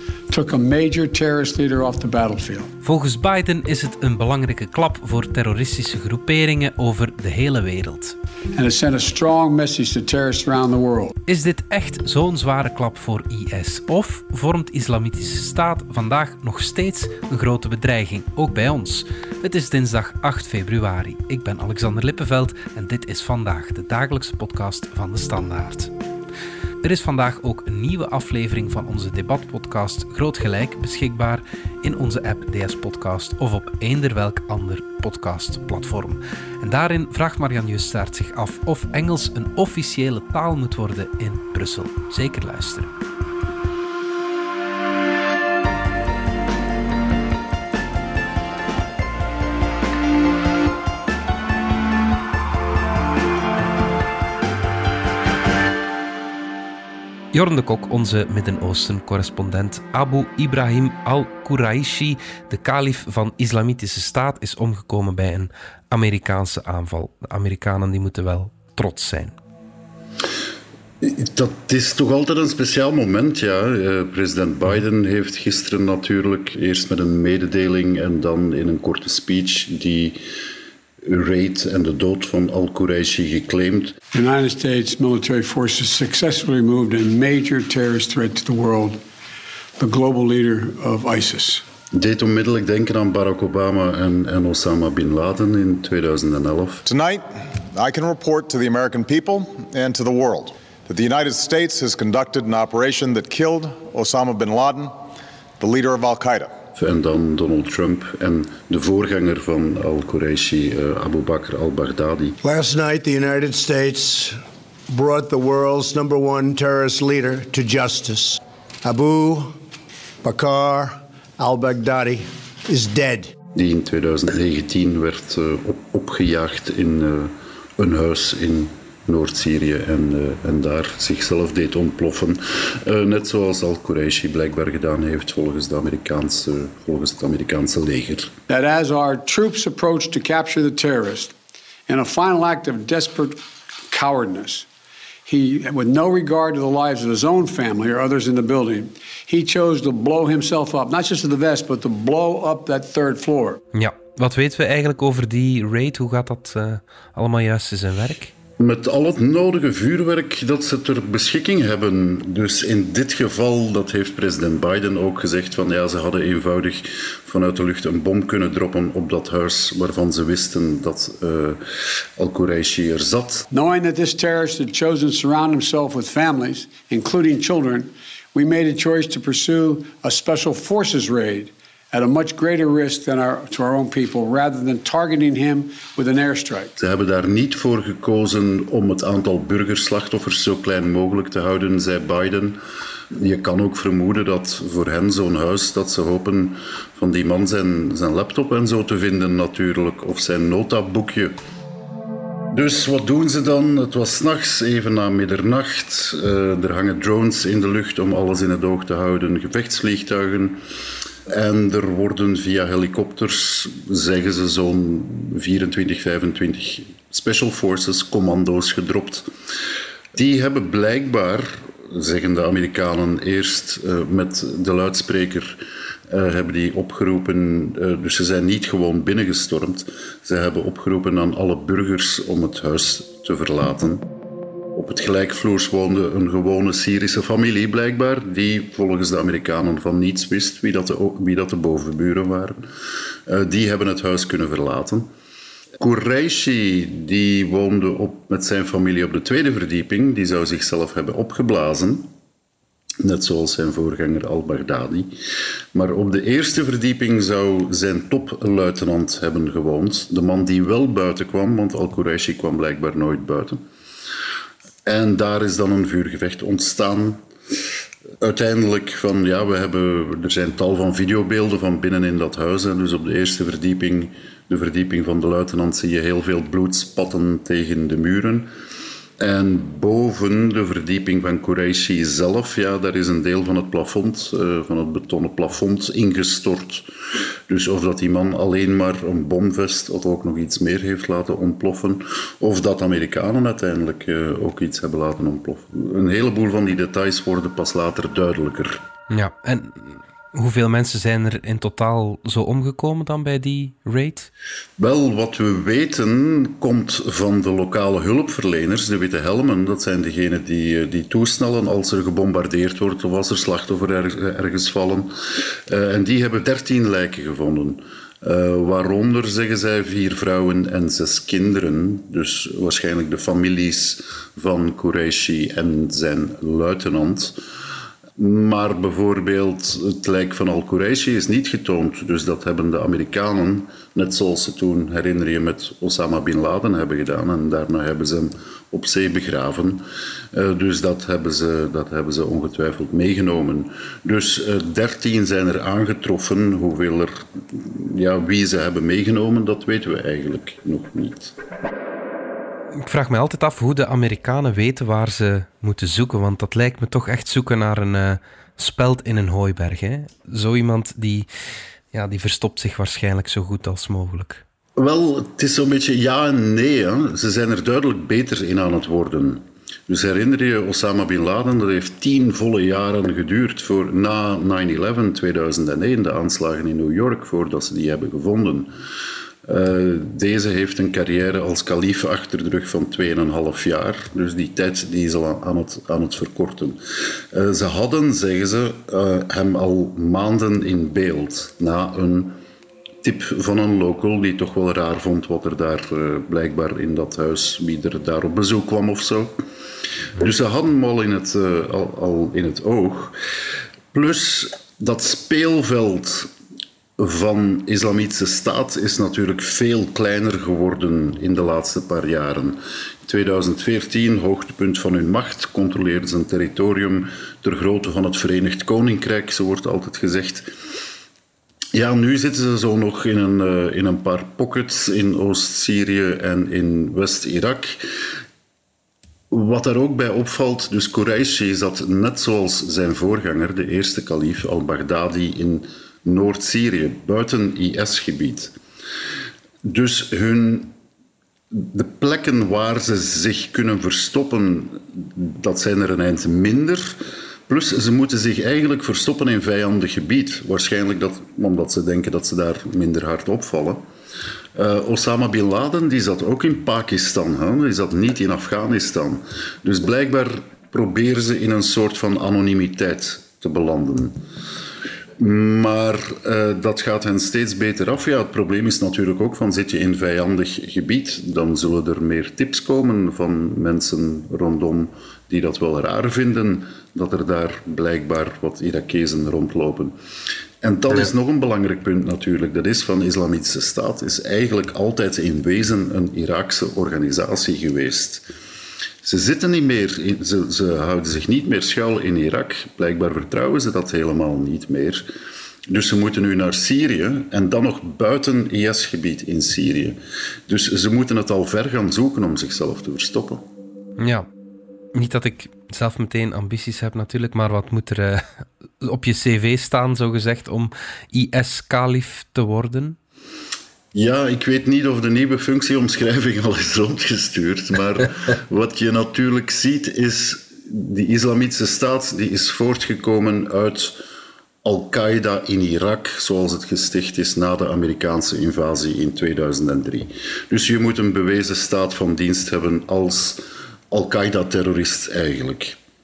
took a major terrorist leader off the battlefield. Volgens Biden is het een belangrijke klap voor terroristische groeperingen over de hele wereld. And it sent a strong message to terrorists around the world. Is dit echt zo'n zware klap voor IS? Of vormt Islamitische Staat vandaag nog steeds een grote bedreiging, ook bij ons? Het is dinsdag 8 februari. Ik ben Alexander Lippenveld en dit is vandaag de dagelijkse podcast van de Standaard. Er is vandaag ook een nieuwe aflevering van onze debatpodcast Groot Gelijk beschikbaar in onze app DS Podcast of op eender welk ander podcastplatform. En daarin vraagt Marianne Justaert zich af of Engels een officiële taal moet worden in Brussel. Zeker luisteren. Jorn de Kok, onze Midden-Oosten-correspondent. Abu Ibrahim al-Quraishi, de kalif van Islamitische Staat, is omgekomen bij een Amerikaanse aanval. De Amerikanen die moeten wel trots zijn. Dat is toch altijd een speciaal moment, ja. Eh, president Biden heeft gisteren natuurlijk eerst met een mededeling en dan in een korte speech die raid en de dood van al-Quraishi geclaimd. The United States military forces successfully removed a major terrorist threat to the world, the global leader of ISIS. Deed onmiddellijk denken aan Barack Obama en, en Osama bin Laden in 2011. Tonight, I can report to the American people and to the world that the United States has conducted an operation that killed Osama bin Laden, the leader of Al Qaeda. En dan Donald Trump en de voorganger van al-Quraishi, uh, Abu Bakr al-Baghdadi. Last night, the United States brought the world's number one terrorist leader to justice. Abu Bakr al-Baghdadi is dead. Die in 2019 werd uh, op, opgejaagd in uh, een huis in Noord-Syrië en, uh, en daar zichzelf deed ontploffen. Uh, net zoals al-Quraishi blijkbaar gedaan heeft volgens, de Amerikaanse, volgens het Amerikaanse leger. That as our troops approached to capture the terrorist, in a final act of desperate cowardness, he, with no regard to the lives of his own family or others in the building, he chose to blow himself up, not just to the vest, but to blow up that third floor. Ja, wat weten we eigenlijk over die raid? Hoe gaat dat uh, allemaal juist in zijn werk? Met al het nodige vuurwerk dat ze ter beschikking hebben. Dus in dit geval, dat heeft president Biden ook gezegd, van ja, ze hadden eenvoudig vanuit de lucht een bom kunnen droppen op dat huis waarvan ze wisten dat uh, al-Quraishi er zat. Knowing that this terrorist had chosen to surround himself with families, including children, we made a choice to pursue a special forces raid a much greater risk than our, to our own people, rather than targeting him with an airstrike. Ze hebben daar niet voor gekozen om het aantal burgerslachtoffers zo klein mogelijk te houden, zei Biden. Je kan ook vermoeden dat voor hen zo'n huis, dat ze hopen van die man zijn, zijn laptop en zo te vinden natuurlijk, of zijn notaboekje. Dus wat doen ze dan? Het was s'nachts, even na middernacht. Uh, er hangen drones in de lucht om alles in het oog te houden, gevechtsvliegtuigen. En er worden via helikopters, zeggen ze, zo'n 24, 25 Special Forces commando's gedropt. Die hebben blijkbaar, zeggen de Amerikanen, eerst uh, met de luidspreker uh, hebben die opgeroepen. Uh, dus ze zijn niet gewoon binnengestormd. Ze hebben opgeroepen aan alle burgers om het huis te verlaten. Op het gelijkvloers woonde een gewone Syrische familie blijkbaar, die volgens de Amerikanen van niets wist wie dat de, wie dat de bovenburen waren. Uh, die hebben het huis kunnen verlaten. Quraishi die woonde op, met zijn familie op de tweede verdieping, die zou zichzelf hebben opgeblazen. Net zoals zijn voorganger al-Baghdadi. Maar op de eerste verdieping zou zijn topluitenant hebben gewoond. De man die wel buiten kwam, want al-Quraishi kwam blijkbaar nooit buiten. En daar is dan een vuurgevecht ontstaan. Uiteindelijk van, ja, we hebben, er zijn tal van videobeelden van binnen in dat huis. En dus op de eerste verdieping, de verdieping van de luitenant, zie je heel veel bloed spatten tegen de muren. En boven de verdieping van Qureshi zelf, ja, daar is een deel van het plafond, uh, van het betonnen plafond, ingestort. Dus of dat die man alleen maar een bomvest of ook nog iets meer heeft laten ontploffen, of dat Amerikanen uiteindelijk uh, ook iets hebben laten ontploffen. Een heleboel van die details worden pas later duidelijker. Ja, en Hoeveel mensen zijn er in totaal zo omgekomen dan bij die raid? Wel, wat we weten komt van de lokale hulpverleners, de Witte Helmen. Dat zijn degenen die, eh, die toesnellen als er gebombardeerd wordt of als er slachtoffer ergens vallen. Uh, en die hebben dertien lijken gevonden. Uh, waaronder, zeggen zij, vier vrouwen en zes kinderen. Dus waarschijnlijk de families van Qureshi en zijn luitenant. Maar bijvoorbeeld het lijk van Al-Quraishi is niet getoond. Dus dat hebben de Amerikanen, net zoals ze toen, herinner je, met Osama Bin Laden hebben gedaan. En daarna hebben ze hem op zee begraven. Uh, dus dat hebben, ze, dat hebben ze ongetwijfeld meegenomen. Dus uh, dertien zijn er aangetroffen. Hoeveel er, ja, wie ze hebben meegenomen, dat weten we eigenlijk nog niet ik vraag me altijd af hoe de Amerikanen weten waar ze moeten zoeken. Want dat lijkt me toch echt zoeken naar een uh, speld in een hooiberg. Hè? Zo iemand die, ja, die verstopt zich waarschijnlijk zo goed als mogelijk. Wel, het is zo'n beetje ja en nee. Hè. Ze zijn er duidelijk beter in aan het worden. Dus herinner je Osama Bin Laden, dat heeft tien volle jaren geduurd voor na 9-11, 2001, de aanslagen in New York, voordat ze die hebben gevonden. Uh, deze heeft een carrière als kalif achter de rug van 2,5 jaar. Dus die tijd die is al aan het, aan het verkorten. Uh, ze hadden, zeggen ze, uh, hem al maanden in beeld. Na een tip van een local die toch wel raar vond wat er daar blijkbaar in dat huis, wie er daar op bezoek kwam of zo. Dus ze hadden hem al in het, al in het oog. Plus dat speelveld van islamitische staat is natuurlijk veel kleiner geworden in de laatste paar jaren. In 2014, hoogtepunt van hun macht, controleerden ze een territorium ter grootte van het Verenigd Koninkrijk, zo wordt altijd gezegd. Ja, nu zitten ze zo nog in een, uh, in een paar pockets in Oost-Syrië en in West-Irak. Wat daar ook bij opvalt, dus Quraishi zat net zoals zijn voorganger, de eerste kalif al-Baghdadi, in Noord-Syrië, buiten IS-gebied. Dus hun, de plekken waar ze zich kunnen verstoppen, dat zijn er een eind minder. Plus, ze moeten zich eigenlijk verstoppen in vijandig gebied. Waarschijnlijk dat, omdat ze denken dat ze daar minder hard opvallen. Uh, Osama Bin Laden die zat ook in Pakistan, hè? die zat niet in Afghanistan. Dus blijkbaar proberen ze in een soort van anonimiteit te belanden. Maar uh, dat gaat hen steeds beter af. Ja, het probleem is natuurlijk ook van zit je in vijandig gebied, dan zullen er meer tips komen van mensen rondom die dat wel raar vinden dat er daar blijkbaar wat Irakezen rondlopen. En dat is nog een belangrijk punt natuurlijk. Dat is van de Islamitische Staat is eigenlijk altijd in wezen een Iraakse organisatie geweest. Ze zitten niet meer, ze, ze houden zich niet meer schuil in Irak. Blijkbaar vertrouwen ze dat helemaal niet meer. Dus ze moeten nu naar Syrië en dan nog buiten IS-gebied in Syrië. Dus ze moeten het al ver gaan zoeken om zichzelf te verstoppen. Ja, niet dat ik zelf meteen ambities heb natuurlijk, maar wat moet er uh, op je cv staan, zo gezegd, om IS-kalif te worden? Ja, ik weet niet of de nieuwe functieomschrijving al is rondgestuurd. Maar wat je natuurlijk ziet is... Die islamitische staat die is voortgekomen uit Al-Qaeda in Irak, zoals het gesticht is na de Amerikaanse invasie in 2003. Dus je moet een bewezen staat van dienst hebben als Al-Qaeda-terrorist eigenlijk.